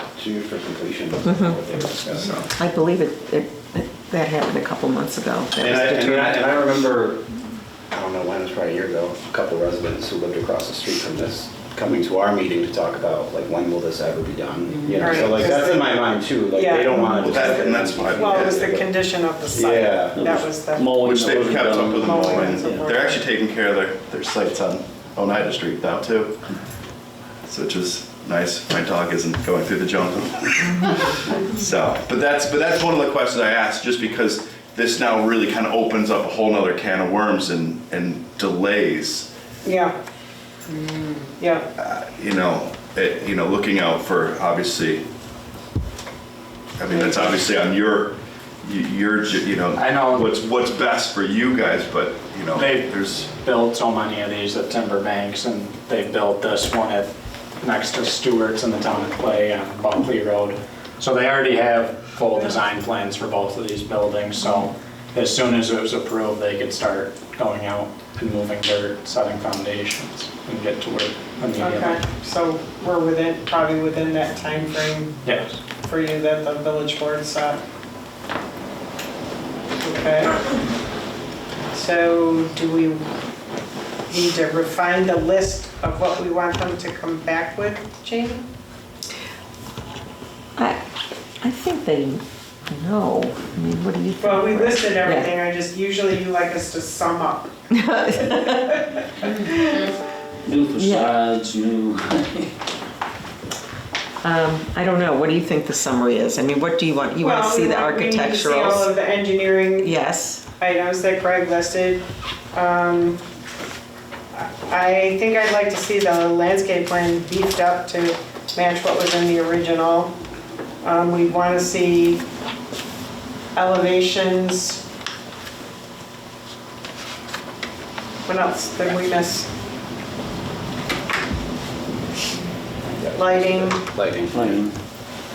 Two for completion. that's what they were discussing. So, I believe it, it, that happened a couple months ago. That And I, was and I- and determined. I remember, I don't know when, it was probably a year ago, a couple residents who lived across the street from this coming to our meeting to talk about, like, when will this ever be done? You know, so Right, like, 'cause that's in they- my mind too, like, they don't want to. Well, that- and that's why- Well, it was the condition of the site. Yeah. That was the. mowing Which that they've wasn't kept done. up with the Mowing mowing. and so forth. They're actually taking care of their, their sites on Oneida Street now too. So which is nice. My dog isn't going through the jungle. So, but that's, but that's one of the questions I asked, just because this now really kind of opens up a whole nother can of worms and, and delays. Yeah. Yeah, You know, it, you know, looking out for obviously, I mean, that's obviously on your, y- your, you know. I know. What's, what's best for you guys, but you know, They- there's. Built so many of these at timber banks and they built this one at, next to Stewart's in the town of Clay on Buckley Road. So they already have full design plans for both of these buildings, so as soon as it was approved, they could start going out and moving dirt, setting foundations and get to work immediately. okay, so we're within, probably within that time frame Yes. for you that the village board set. Okay. So do we need to refine the list of what we want them to come back with, Jamie? I, I think they know. I mean, what do you think? Well, we listed Yeah. everything, I just, usually you like us to sum up. New facades, new, Um, I don't know. What do you think the summary is? I mean, what do you want? You want to Well, we see the want- we need to see all architecturals? of the engineering Yes. items that Greg listed. Um, I think I'd like to see the landscape plan beefed up to match what was in the original. Um, We want to see elevations. What else did we miss? Lighting, Lighting. plain.